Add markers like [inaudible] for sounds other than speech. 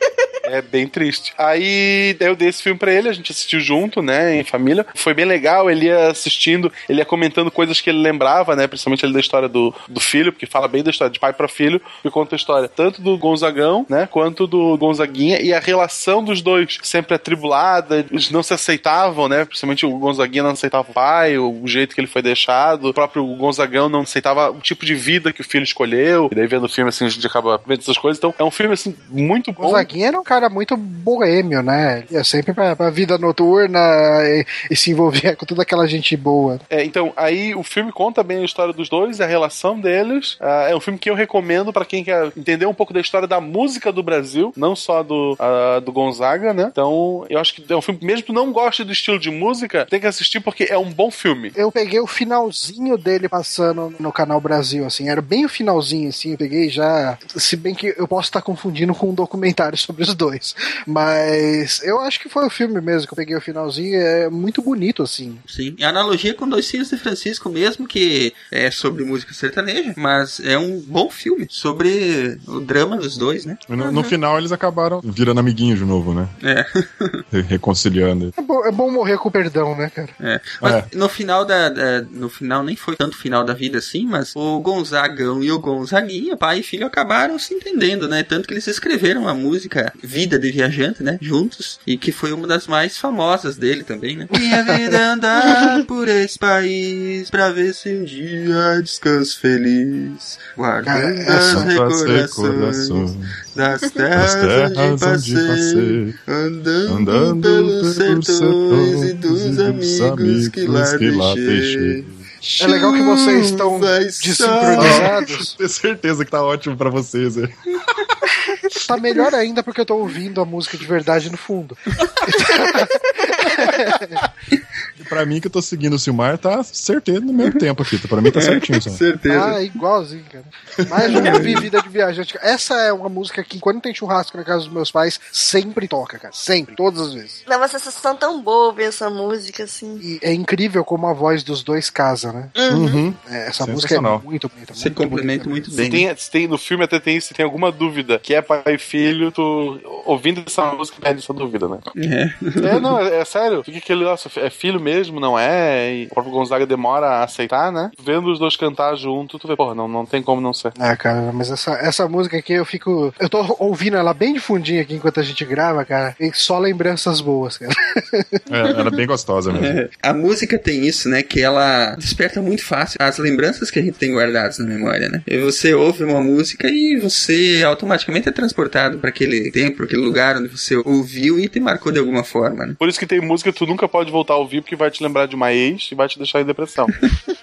É bem triste. Aí eu dei esse filme pra ele, a gente assistiu junto, né, em família. Foi bem legal, ele ia assistindo, ele ia comentando coisas que ele lembrava, né, principalmente ele da história do, do filho, porque fala bem da história de pai pra filho, e conta a história tanto do Gonzagão, né, quanto do Gonzaguinha, e a relação dos dois, sempre atribulada, eles não se aceitavam, né, principalmente o Gonzaguinha não aceitava o pai, o jeito que ele foi deixado, o próprio Gonzagão não aceitava o tipo de vida que o filho escolheu, e daí vendo o filme, assim, a gente acaba vendo essas coisas, então é um filme, assim, muito bom. Gonzaguinha era um cara muito boêmio, né? Ele ia sempre pra, pra vida noturna e, e se envolvia com toda aquela gente boa. É, então, aí o filme conta bem a história dos dois, a relação deles. Ah, é um filme que eu recomendo pra quem quer entender um pouco da história da música do Brasil, não só do, ah, do Gonzaga, né? Então, eu acho que é um filme, mesmo que tu não goste do estilo de música, tem que assistir porque é um bom filme. Eu peguei o finalzinho dele passando no canal Brasil, assim, era bem o finalzinho, assim, eu peguei já. Se bem que eu posso estar confundindo com um documentário sobre os dois. Mas eu acho que foi o filme mesmo que eu peguei o finalzinho, é muito bonito, assim. Sim. E a analogia com Dois Filhos de Francisco mesmo, que é sobre música sertaneja, mas é um bom filme sobre o drama dos dois, né? No, no final eles acabaram virando amiguinhos de novo, né? É. [laughs] Re- Reconciliando. É bom, é bom morrer com perdão, né, cara? É. Mas É. no final da, da- No final nem foi tanto final da vida assim, mas o Gonzagão e o Gonzaguinha, pai e filho, acabaram se entendendo, né? Tanto que eles escreveram a música Vida de Viajante, né? Juntos. E que foi uma das mais famosas dele também, né? Minha vida é andar [laughs] por esse país pra ver se um dia descanso feliz. Guardando Cara, as recordações das As terras terras onde onde passei. passei, Andando, andando pelos sertões e sertões dos e dos amigos que lá amigos que lá deixei. É legal que vocês estão e desincronizados. [laughs] Tenho certeza que tá ótimo pra vocês. é. Tá melhor ainda porque eu tô ouvindo a música de verdade no fundo. [laughs] Pra mim, que eu tô seguindo o Silmar, tá certeza no mesmo tempo aqui. Pra mim tá [laughs] certinho. Só. Certeza. Ah, igualzinho, cara. Mas eu já vi Vida de Viajante. Essa é uma música que, quando tem churrasco na casa dos meus pais, sempre toca, cara. Sempre, todas as vezes. Dá uma sensação tão boa ouvir essa música, assim. E é incrível como a voz dos dois casa, né? Uhum. É, essa música é muito bonita. Você muito complementa bonita. muito Se bem. tem, se tem- no filme até tem, se tem alguma dúvida que é pai e filho, tu ouvindo essa música perde essa dúvida, né? É. É, não, é, é sério. Fica aquele, nossa, é filho mesmo, não é? E o próprio Gonzaga demora a aceitar, né? Vendo os dois cantar junto, tu vê, porra, não, não tem como não ser. Ah, cara, mas essa, essa música aqui eu fico. Eu tô ouvindo ela bem de fundinho aqui enquanto a gente grava, cara. E só lembranças boas, cara. [laughs] É, ela é bem gostosa mesmo. É, A música tem isso, né? Que ela desperta muito fácil as lembranças que a gente tem guardadas na memória, né? E você ouve uma música e você automaticamente é transportado para aquele tempo, aquele lugar onde você ouviu e te marcou de alguma forma, né? Por isso que tem música que tu nunca pode voltar a ouvir, porque vai te lembrar de uma ex e vai te deixar em depressão. [laughs]